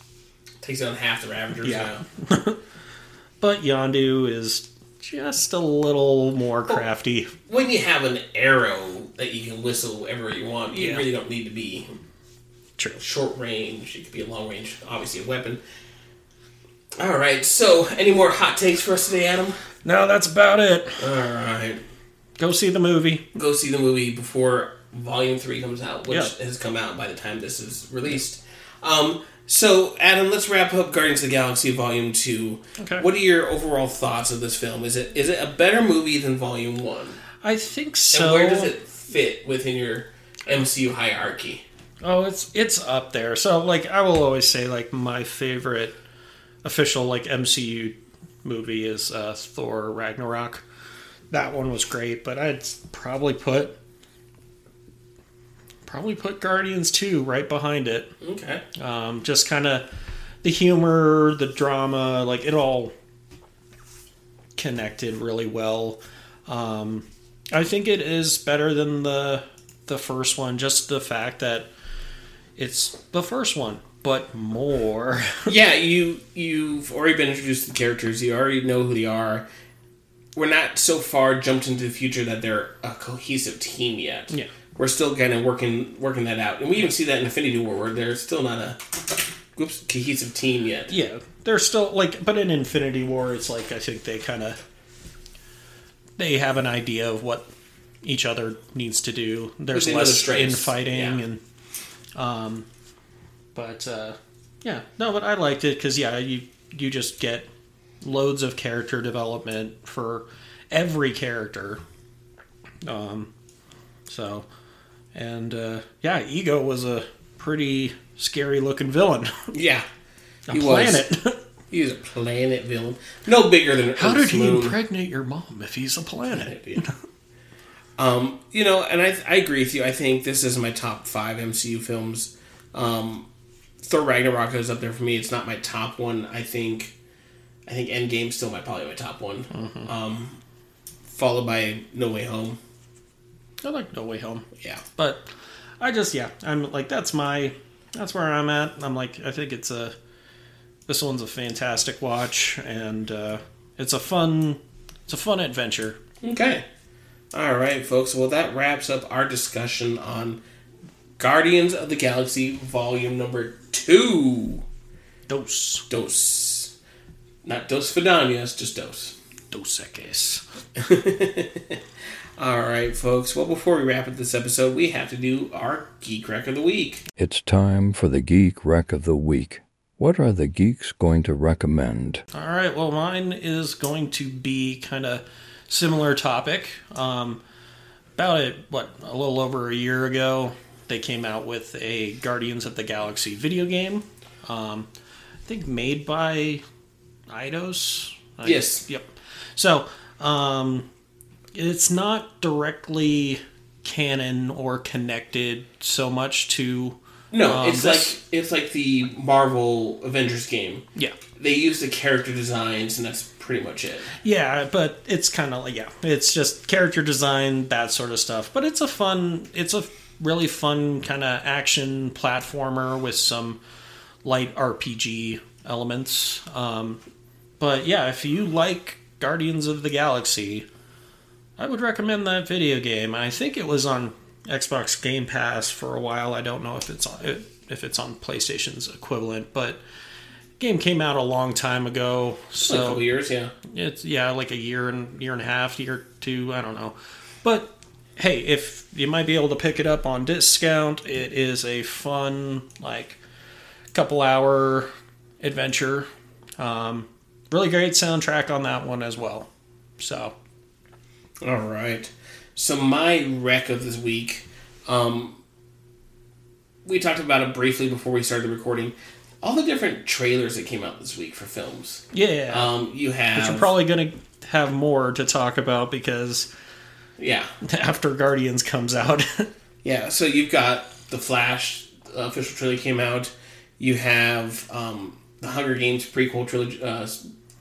Takes down half the Ravagers Yeah. now. But Yondu is just a little more Oh. crafty. When you have an arrow that you can whistle wherever you want, you Yeah. really don't need to be True. short range. It could be a long range, obviously a weapon. All right. So any more hot takes for us today, Adam? No, that's about it. All right. Go see the movie. go see the movie before Volume Three comes out, which Yeah. has come out by the time this is released. Um, so, Adam, let's wrap up Guardians of the Galaxy Volume Two. Okay. What are your overall thoughts of this film? Is it is it a better movie than Volume One? I think And so. where does it fit within your MCU hierarchy? Oh, it's it's up there. So like I will always say like my favorite official like MCU movie is uh, Thor Ragnarok. That one was great, but I'd probably put probably put Guardians 2 right behind it. Okay. um, just kind of the humor the drama like it all connected really well um, i think it is better than the the first one just the fact that it's the first one but more yeah, you you've already been introduced to the characters. You already know who they are. We're not so far jumped into the future that they're a cohesive team yet. Yeah. we're still kind of working working that out, and we even see that in Infinity War where they're still not a oops, cohesive team yet. Yeah, they're still like, but in Infinity War, it's like I think they kind of they have an idea of what each other needs to do. There's They know less their strengths, infighting yeah. and um, but uh, yeah, no, but I liked it because yeah, you you just get loads of character development for every character. Um, so and uh, yeah, Ego was a pretty scary looking villain. Yeah, a He was. planet. he was a planet villain, no bigger than How did Earth's he moon. impregnate your mom if he's a planet? Um, you know, and I, I agree with you. I think this is my top five MCU films. Um, Thor Ragnarok is up there for me. It's not my top one. I think, I think Endgame's still my probably my top one. Um, followed by No Way Home. I like No Way Home, Yeah, but I just yeah, I'm like that's my that's where I'm at. I'm like I think it's a this one's a fantastic watch and uh, it's a fun it's a fun adventure. Okay. All right, folks. Well, that wraps up our discussion on Guardians of the Galaxy Volume Number Two. Dos Dos, not dos fadanas, just dos. dos equis. All right, folks. Well, before we wrap up this episode, we have to do our geek wreck of the week. It's time for the Geek Wreck of the Week. What are the geeks going to recommend? All right. Well, mine is going to be kind of similar topic. Um, about it, what a little over a year ago, they came out with a Guardians of the Galaxy video game. Um, I think made by Eidos. I- Yes. Yep. So um, it's not directly canon or connected so much to No, Um, it's this- like it's like the Marvel Avengers game. yeah They use the character designs, and that's pretty much it. Yeah, but it's kind of like yeah, it's just character design, that sort of stuff. But it's a fun, it's a really fun kind of action platformer with some light RPG elements. Um, but yeah, if you like Guardians of the Galaxy, I would recommend that video game. I think it was on Xbox Game Pass for a while. I don't know if it's on if it's on PlayStation's equivalent, but game came out a long time ago, Like a so couple years, yeah. it's yeah, like a year and year and a half, year two, I don't know. But hey, if you might be able to pick it up on discount, it is a fun like couple hour adventure. Um, really great soundtrack on that one as well. So All right. So my wreck of this week, um, we talked about it briefly before we started recording. All the different trailers that came out this week for films. yeah, Um, you which we're have probably gonna have more to talk about because yeah, after Guardians comes out, yeah. So you've got the Flash the official trailer came out. You have um, the Hunger Games prequel trilogy, uh,